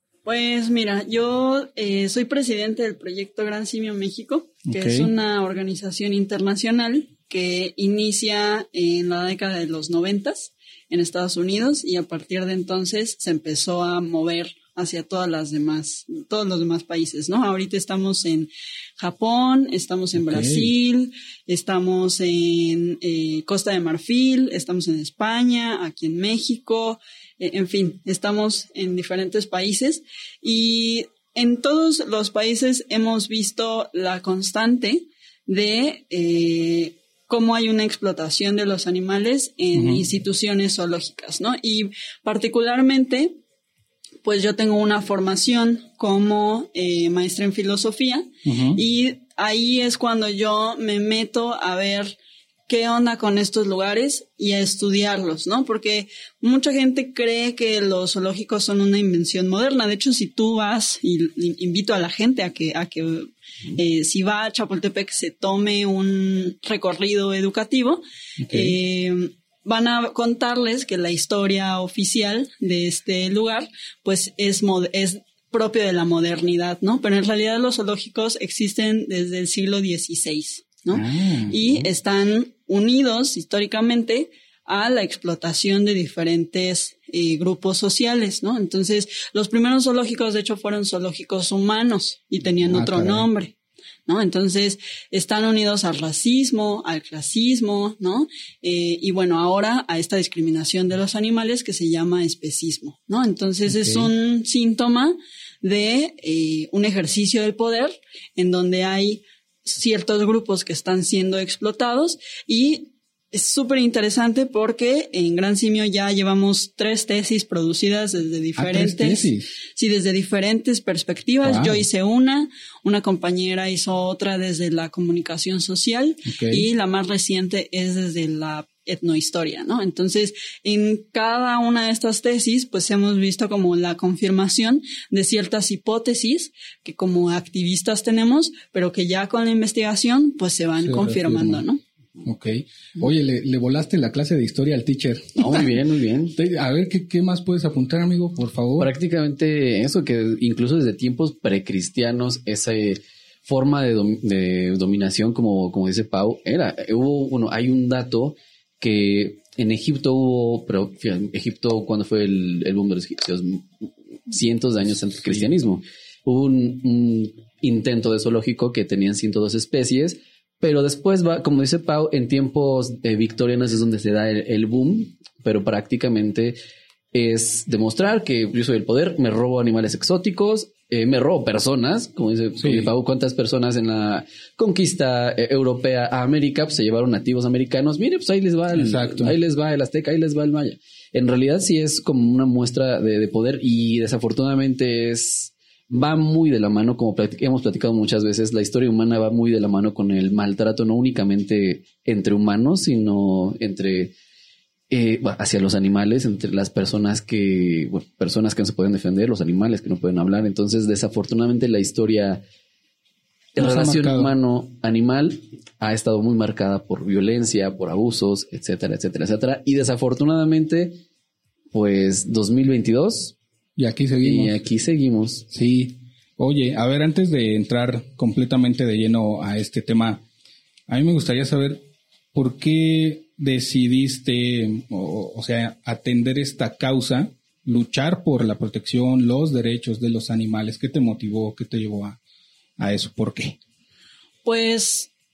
Pues mira, yo eh, soy presidente del proyecto Gran Simio México, que es una organización internacional que inicia en la década de los noventas en Estados Unidos y a partir de entonces se empezó a mover hacia todas las demás, todos los demás países, ¿no? Ahorita estamos en Japón, estamos en Brasil, estamos en eh, Costa de Marfil, estamos en España, aquí en México, eh, en fin, estamos en diferentes países y en todos los países hemos visto la constante de eh, cómo hay una explotación de los animales en instituciones zoológicas, ¿no? Y particularmente, pues yo tengo una formación como eh, maestra en filosofía y ahí es cuando yo me meto a ver qué onda con estos lugares y a estudiarlos, ¿no? Porque mucha gente cree que los zoológicos son una invención moderna. De hecho, si tú vas y invito a la gente a que, a que eh, si va a Chapultepec se tome un recorrido educativo, eh, van a contarles que la historia oficial de este lugar, pues es, es propio de la modernidad, ¿no? Pero en realidad los zoológicos existen desde el siglo XVI, ¿no? Ah, y están unidos históricamente a la explotación de diferentes eh, grupos sociales, ¿no? Entonces, los primeros zoológicos, de hecho, fueron zoológicos humanos y tenían ah, otro nombre. ¿No? Entonces, están unidos al racismo, al clasismo, ¿no? Eh, y bueno, ahora a esta discriminación de los animales que se llama especismo, ¿no? Entonces, es un síntoma de eh, un ejercicio del poder en donde hay ciertos grupos que están siendo explotados y es súper interesante porque en Gran Simio ya llevamos tres tesis producidas desde ah, diferentes, sí, desde diferentes perspectivas. Yo hice una, una compañera hizo otra desde la comunicación social y la más reciente es desde la etnohistoria, ¿no? Entonces, en cada una de estas tesis, pues hemos visto como la confirmación de ciertas hipótesis que como activistas tenemos, pero que ya con la investigación, pues se van confirmando, ¿no? Ok. Oye, le, volaste la clase de historia al teacher. muy bien, muy bien. A ver, ¿qué, ¿qué, más puedes apuntar, amigo, por favor? Prácticamente eso, que incluso desde tiempos precristianos, esa forma de, de dominación, como, como dice Pau, era, hubo, bueno, hay un dato que en Egipto hubo, pero Egipto cuando fue el, el boom de los egipcios, cientos de años antes del cristianismo, hubo un, intento de zoológico que tenían 102 especies, pero después va, como dice Pau, en tiempos de victorianos es donde se da el boom, pero prácticamente es demostrar que yo soy el poder, me robo animales exóticos, eh, me robo personas, como dice Pau, cuántas personas en la conquista eh, europea a América pues, se llevaron nativos americanos. Mire, pues ahí les va el, ahí les va el azteca, ahí les va el maya. En realidad sí es como una muestra de, poder y desafortunadamente es va muy de la mano, como hemos platicado muchas veces, la historia humana va muy de la mano con el maltrato, no únicamente entre humanos, sino entre eh, hacia los animales, entre las personas que, bueno, personas que no se pueden defender, los animales que no pueden hablar. Entonces, desafortunadamente, la historia de relación humano-animal ha estado muy marcada por violencia, por abusos, etcétera, etcétera, etcétera. Y desafortunadamente, pues 2022. Y aquí seguimos. Y aquí seguimos. Sí. Oye, a ver, antes de entrar completamente de lleno a este tema, a mí me gustaría saber por qué decidiste, o, sea, atender esta causa, luchar por la protección, los derechos de los animales? ¿Qué te motivó? ¿Qué te llevó a, a eso? ¿Por qué? Pues